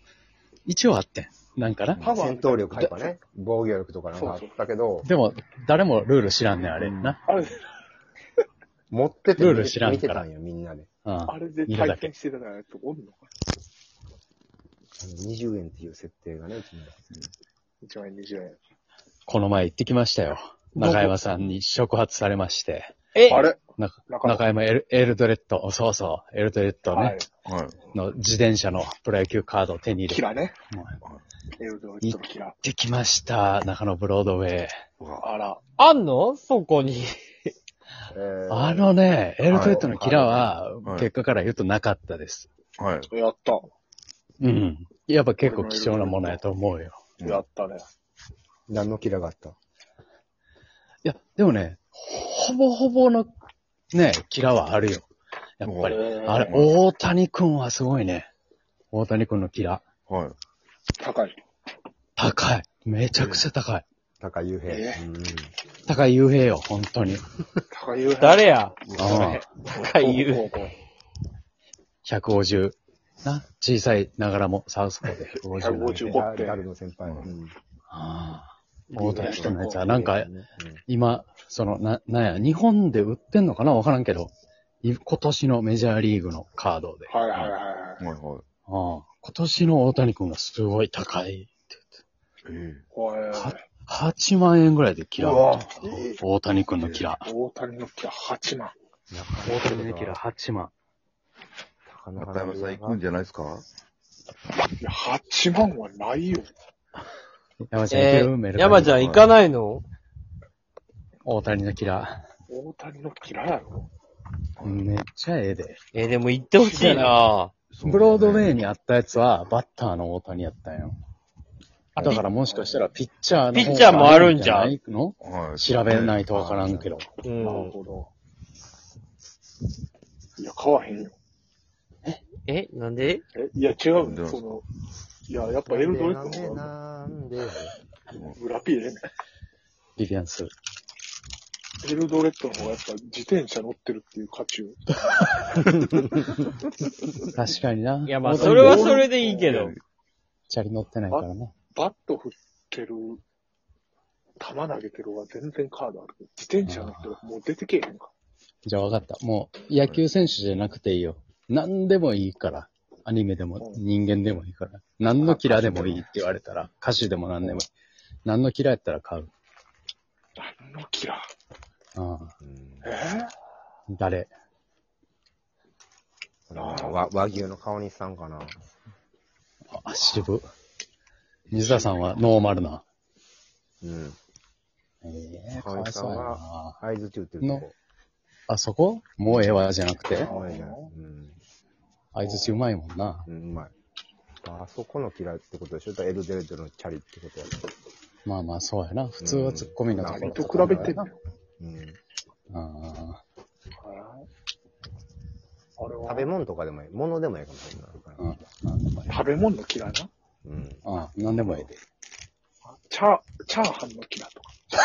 一応あってん。なんかな。パワー戦みたいな。闘力とかね、防御力とかなんかあったけど、でも、誰もルール知らんねん、あれな。あれ、持っててルー見ル知らてん見てからたんよ、みんなで。うん。あれで見るだ体け験。してたからやつおんのかあの20円っていう設定がね、うちのな ?1 万円、20円。この前行ってきましたよ。どこ中山さんに触発されまして。えあれな中中山エルエルドレッド、そうそう、エルドレッドね。はい。はい。の自転車のプロ野球カードを手に入キれラねうん。エルドロイドのキラ。てきました。中野ブロードウェイ。あら。あんのそこに。えーあのね、エルトレットのキラはは、い結果から言うとなかったです。はい。やった。うん。やっぱ結構貴重なものやと思うよ。やったね。何のキラがあったいや、でもね、ほぼほぼの、ね、キラはあるよ。やっぱり。えーあれ、大谷くんはすごいね。大谷くんのキラ。はい。高い。高い。めちゃくちゃ高い。高井雄平。えうん高い雄平よ、本当に。高いよ。誰やああ高い言う。 150。な、小さいながらもサウスポーで150投げて。 150ダダルの先輩。うんうんああ、いいね大谷人のやつは、なんかう、ん今、その、な、なんや、日本で売ってんのかなわからんけど、い今年のメジャーリーグのカードで。はいはいあはいはい。はいはい。あ今年の大谷君がすごい高い。えおい。 8万円ぐらいでキラうわー。大谷君のキラ。大谷のキラ8万。大谷のキラ8万。高え野花中見山さんが行くんじゃないですかいや、8万はないよ。山ちゃん、え行けるメルー、カリ山ちゃん行かないの大谷のキラ。大谷のキラやろ。めっちゃええで。えー、でも行ってほしいなブロードウェイイ。にあったやつは、バッターの大谷やったんよ。だからもしかしたら、ピッチャーの方がピッチャーもあるんじゃんいのはい。調べないとわからんけど。うなるん。ほど。いや、買わへんよ。え、なんでえ、いや、違うどね。うその、いや、やっぱエルドレッドの方がなんでなんで裏ピーね。ビビアンス。エルドレッドの方がやっぱ自転車乗ってるっていう価値を。確かにな。いや、まあ、大そ谷れはボールそれでいいけど。チャリ乗ってないからね。バット振ってる、球投げてるは全然カードあるけど、自転車乗ってるはもう出てけえへんか。じゃあ分かった。もう、野球選手じゃなくていいよ。何でもいいから。アニメでもうん人間でもいいから。何のキラーでもいいって言われたら、歌手でも何でもいい。何のキラーやったら買う。何のキラああうんーえ誰わ和牛の顔にさんかな。あ、渋。水田さんはノーマルな。うん。ええか川わ合いさそんうやはな。合図って言ってるとこ。あそこもうええわじゃなくて、の前じゃないうん。相づちうまいもんな。うん、うまい。あそこのキラーってことでしょだからエルデルドのチャリってことやろまあまあ、そうやな。普通はツッコミのところ何と比べてんのうん。ああれは食べ物とかでもいい。物でもいいかもしれないあ、うん。なんでもいい。食べ物のキラな。うん。ああ、なんでもいいで。チャー、チャーハンのキラとか。